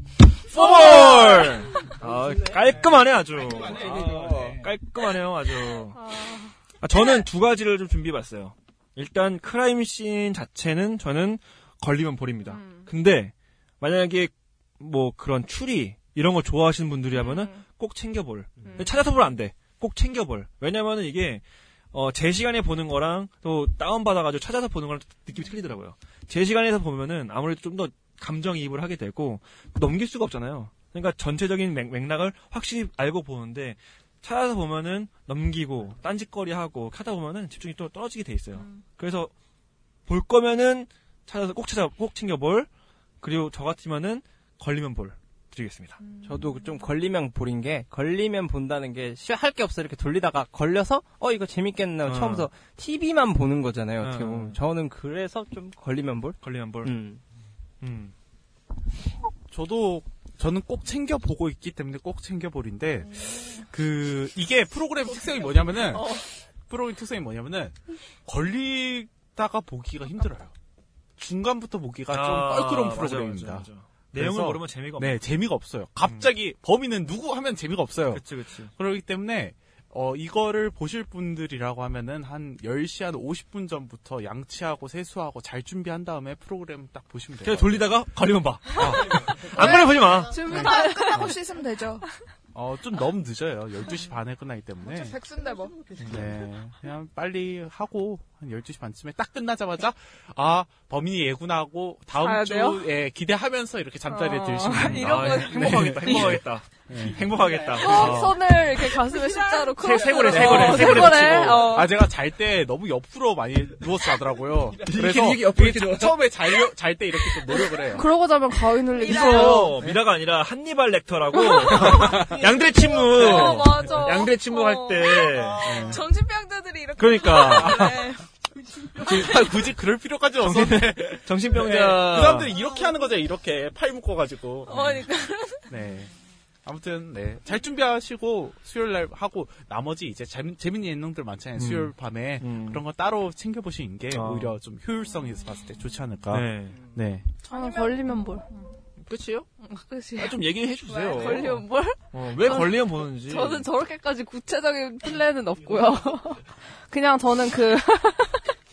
포볼. 아 깔끔하네 아주. 아, 네. 깔끔하네요 아주. 아, 저는 두 가지를 좀 준비해봤어요. 일단 크라임 씬 자체는 저는 걸리면 볼입니다. 음. 근데 만약에 뭐 그런 추리 이런 거 좋아하시는 분들이 하면은 네, 음. 꼭 챙겨볼. 음. 근데 찾아서 보면 안 돼. 꼭 챙겨볼. 왜냐면은 이게, 어, 제 시간에 보는 거랑 또 다운받아가지고 찾아서 보는 거랑 느낌이 틀리더라고요. 제 시간에서 보면은 아무래도 좀 더 감정이입을 하게 되고 넘길 수가 없잖아요. 그러니까 전체적인 맥, 맥락을 확실히 알고 보는데 찾아서 보면은 넘기고 딴짓거리 하고 하다 보면은 집중이 또 떨어지게 돼 있어요. 그래서 볼 거면은 찾아서 꼭 찾아, 꼭 챙겨볼. 그리고 저 같으면은 걸리면 볼. 드리겠습니다. 음. 저도 그 좀 걸리면 볼인 게 걸리면 본다는 게 할 게 없어 이렇게 돌리다가 걸려서 어 이거 재밌겠나 어. 처음부터 TV만 보는 거잖아요 어떻게 어. 보면 저는 그래서 좀 걸리면 볼. 걸리면 볼. 음. 음. 저도 저는 꼭 챙겨 보고 있기 때문에 꼭 챙겨 볼인데 그 이게 프로그램 특성이 뭐냐면은 프로그램 특성이 뭐냐면은 걸리다가 보기가 힘들어요. 중간부터 보기가 좀 껄끄러운 프로그램입니다. 아, 맞아, 맞아. 내용을 그래서- 모르면 재미가 없네. 네, 재미가 없어요. 갑자기 범인은 누구 하면 재미가 없어요. 그치, 그치. 그렇기 때문에 어 이거를 보실 분들이라고 하면은 한 10시 한 50분 전부터 양치하고 세수하고 잘 준비한 다음에 프로그램 딱 보시면 돼요. 그냥 돌리다가 걸리면 봐. 안 걸려 보지 마. 준비 네. 다 끝나고 씻으면 되죠. 어, 좀 너무 늦어요. 12시 반에 끝나기 때문에. 저 백순대 뭐. 네. 그냥 빨리 하고, 한 12시 반쯤에 딱 끝나자마자, 아, 범인이 예구나 하고, 다음 자야 돼요? 주에 예, 기대하면서 이렇게 잠자리에 아, 들으시면 됩니다. 어, 아, 예. 네. 이런 거 행복하겠다. 행복하겠다. 네. 행복하겠다. 꼭 예. 어. 손을 이렇게 가슴에 십자로 크로스. 세고래, 세고래, 어, 세고래 세고래. 붙이고. 어. 네. 아, 제가 잘 때 너무 옆으로 많이 누워서 자더라고요. 그래서 이렇게 옆으로 이게 처음에 자려, 잘 때 이렇게 좀 노력을 해요. 그러고 자면 가위 눌리기. 이거 어, 미라가 아니라 한니발 렉터라고 양대 침묵. 어, 맞아. 양대 침묵 할 어. 때. 정신병자들이 이렇게. 그러니까 하는데. 아, 굳이 그럴 필요까지 없었네. 정신병자. 네, 그 사람들이 이렇게 하는 거죠, 이렇게. 팔 묶어가지고. 그러니까. 네. 아무튼, 네. 잘 준비하시고, 수요일 날 하고, 나머지 이제 재미, 재밌는 예능들 음. 많잖아요. 수요일 밤에. 그런 거 따로 챙겨보시는 게 아. 오히려 좀 효율성에서 봤을 때 좋지 않을까. 네. 네. 아, 걸리면 뭘? 끝이에요? 끝이. 아, 좀 얘기해 주세요. 왜 걸리면 뭘? 어, 왜 저는- 걸리면 예. 보는지. 저는 저렇게까지 구체적인 플랜은 없고요. 그냥 저는 그